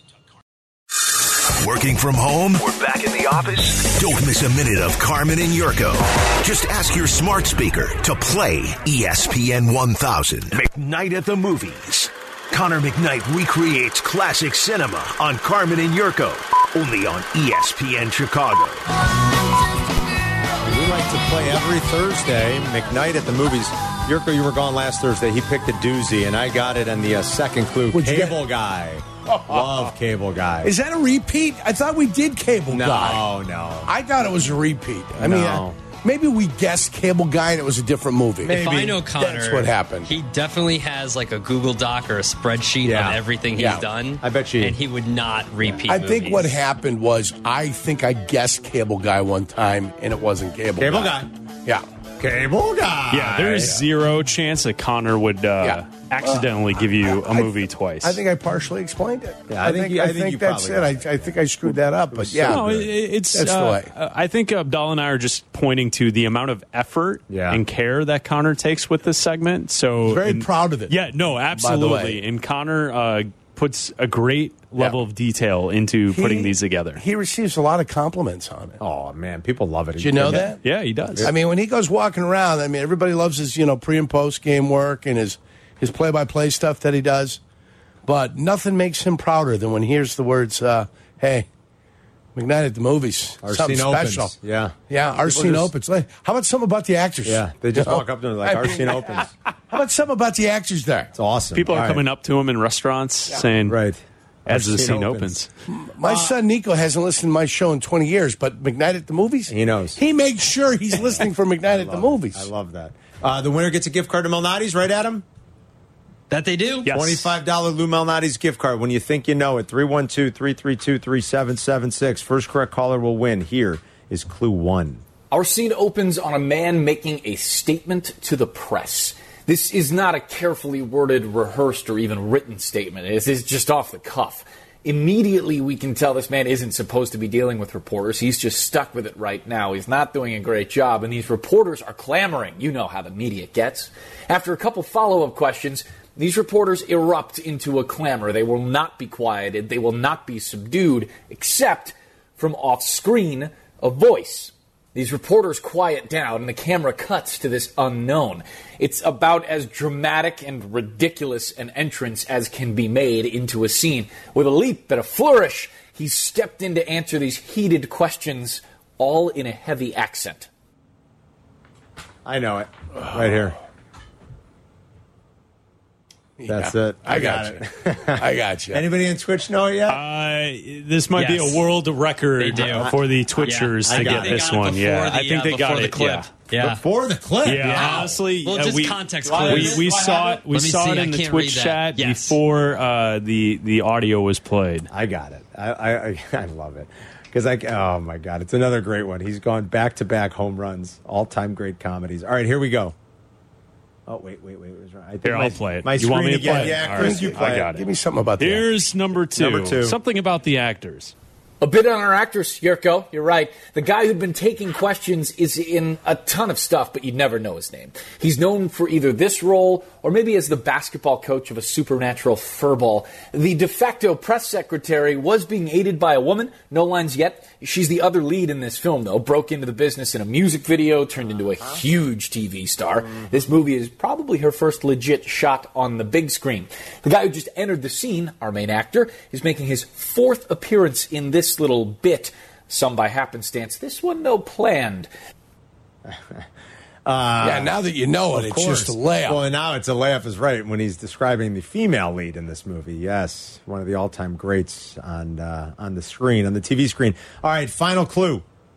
Working from home? We're back in the the office? Don't miss a minute of Carmen and Jurko. Just ask your smart speaker to play ESPN 1000. McKnight at the movies. Connor McKnight recreates classic cinema on Carmen and Jurko. Only on ESPN Chicago. We like to play every Thursday. McKnight at the movies. Jurko, you were gone last Thursday. He picked a doozy, and I got it on the uh, second clue. What'd you Cable? Guy. Love Cable Guy. Is that a repeat? I thought we did Cable no, Guy. no. No. I thought it was a repeat. I mean, No. Maybe we guessed Cable Guy and it was a different movie. Maybe. If I know Connor, That's what happened. He definitely has like a Google Doc or a spreadsheet Yeah. of everything he's Yeah. done. I bet you- And he would not repeat. I think movies. what happened was I think I guessed Cable Guy one time and it wasn't Cable, guy. Cable Guy. Guy. Yeah. Cable Guy. Yeah, there is zero chance that Connor would uh, Yeah. Accidentally give you a I- movie twice. I think I partially explained it. Yeah, I think you- I think you that's it. probably I, I think I screwed that up, but yeah. no, it, it's That's the uh, way. I think Abdallah and I are just pointing to the amount of effort Yeah. and care that Connor takes with this segment. So Very and- proud of it. Yeah, no, absolutely. And Connor uh, puts a great level Yeah. of detail into He- putting these together. He receives a lot of compliments on it. Oh, man. People love it. Did you know that? yeah, he does. I mean, when he goes walking around, I mean, everybody loves his, you know, pre and post game work and his his play by play stuff that he does. But nothing makes him prouder than when he hears the words, uh, "Hey, McKnight at the movies, Our something scene opens. special." Yeah. yeah, our People scene just- opens. Like, How about something about the actors? Yeah. They just You know? walk up to him like, I our mean, scene opens. How about something about the actors there? It's awesome. People are All right. coming up to him in restaurants saying, Right. as the scene opens. My son Nico hasn't listened to my show in 20 years, but McKnight at the movies? He knows. He makes sure he's listening for McKnight at the movies. I love that. Uh, the winner gets a gift card to Malnati's, right, Adam? That they do. Yes. $25 Lou Malnati's gift card. When you think you know it, 312 332 3776. First correct caller will win. Here is clue one. Our scene opens on a man making a statement to the press. This is not a carefully worded, rehearsed, or even written statement. It is just off the cuff. Immediately, we can tell this man isn't supposed to be dealing with reporters. He's just stuck with it right now. He's not doing a great job, and these reporters are clamoring. You know how the media gets. After a couple follow up questions, these reporters erupt into a clamor. They will not be quieted, they will not be subdued, except from off screen, a voice. These reporters quiet down, and the camera cuts to this unknown. It's about as dramatic and ridiculous an entrance as can be made into a scene. With a leap and a flourish, he's stepped in to answer these heated questions, all in a heavy accent. I know it. Right here. That's Yeah. it. I got it. I got you. Anybody on Twitch know it yet? Uh, this might Yes. be a world record They do. for the Twitchers I to get this They got it one. Yeah, the, I think uh, they got before the it. clip. Yeah. Yeah. Before the clip. Yeah, Wow. honestly, Well, uh, just we, context Why clues. we, we saw it. We saw see, it I in the Twitch chat Yes. before uh, the the audio was played. I got it. I I, I, I love it because I oh my god, it's another great one. He's gone back to back home runs, all time great comedies. All right, here we go. Oh wait, wait, wait. wait I Here, I'll play it. My You want me to play it? Yeah, Chris, right. you play I got it. Give me something about that. Here's number two. Number two. Something about the actors. A bit on our actors, Jurko. You're right. The guy who'd been taking questions is in a ton of stuff, but you'd never know his name. He's known for either this role or maybe as the basketball coach of a supernatural furball. The de facto press secretary was being aided by a woman. No lines yet. She's the other lead in this film, though. Broke into the business in a music video, turned into a uh-huh. huge TV star. Mm-hmm. This movie is probably her first legit shot on the big screen. The guy who just entered the scene, our main actor, is making his fourth appearance in this little bit. Some by happenstance. This one, though, planned. yeah, now that you know it, it's just a layup. Well, now it's a layup is right when he's describing the female lead in this movie. Yes, one of the all time greats on uh, on the screen on the TV screen. All right, final clue.